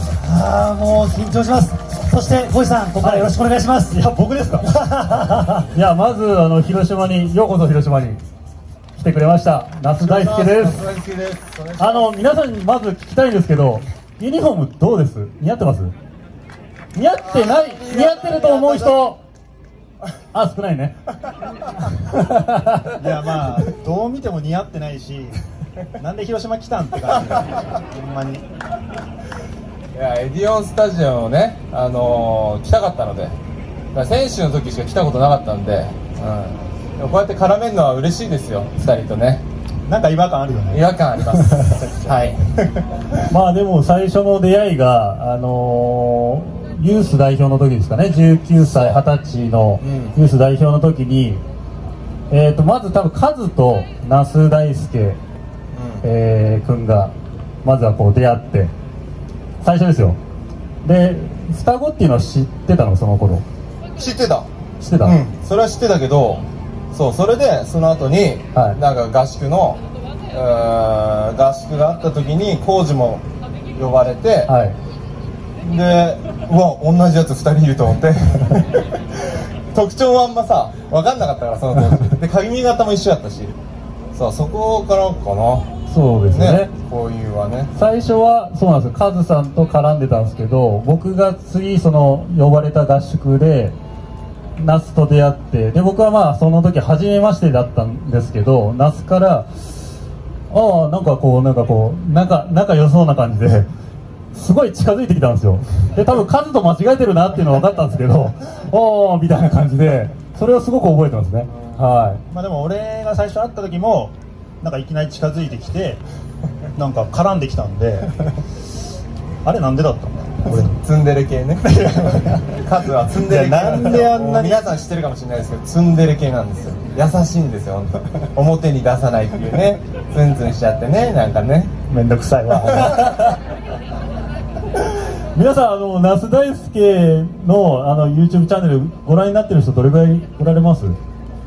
ああもう緊張します。そして浩二さんここからよろしくお願いします、いや僕ですか？いやまずあの広島にようこそ広島に来てくれました。那須大輔です。大好きです。あの皆さんにまず聞きたいんですけどユニフォームどうです？似合ってます？似合ってない似合ってると思う人。あ少ないね。いやまあどう見ても似合ってないしなんで広島来たんって感じほんまに。いやエディオンスタジアムをね、あのー来たかったので、選手の時しか来たことなかったんで、うん、こうやって絡めるのは嬉しいですよ、2人とね、なんか違和感あるよね。違和感あります、はい、まあでも最初の出会いがあのーユース代表の時ですかね。19歳20歳のユース代表の時に、えー、とまず多分カズと那須大輔、えー君がまずはこう出会って最初ですよ。で双子っていうのは知ってたのその頃？知ってた、知ってた、うん、それは知ってたけど、そう、それでその後に、はい。なんか合宿の、合宿があった時に、コージも呼ばれて、はい。でうわ同じやつ2人いると思って。特徴はあんまさ分かんなかったからその当時。で髪型も一緒やったし。さあそこからかそうですね。なねこういうはね。最初はそうなんですよ。カズさんと絡んでたんですけど僕が次その呼ばれた合宿で那須と出会ってで僕はまあその時初めましてだったんですけど那須からああなんかこうなんかこう仲仲良そうな感じですごい近づいてきたんですよ。で多分カズと間違えてるなっていうのは分かったんですけど おーみたいな感じでそれをすごく覚えてますね。はまあでも俺が最初会った時もなんかいきなり近づいてきてなんか絡んできたんで あれなんでだったの？俺にツンデレ系ね。カズはツンデレ系なんであんなに皆さん知ってるかもしれないですけどツンデレ系なんですよ。優しいんですよ本当。表に出さないっていうね。ツンツンしちゃってねなんかね。いめんどくさいわ。い 皆さんあの那須大輔のあの YouTube チャンネルご覧になってる人どれぐらいおられます？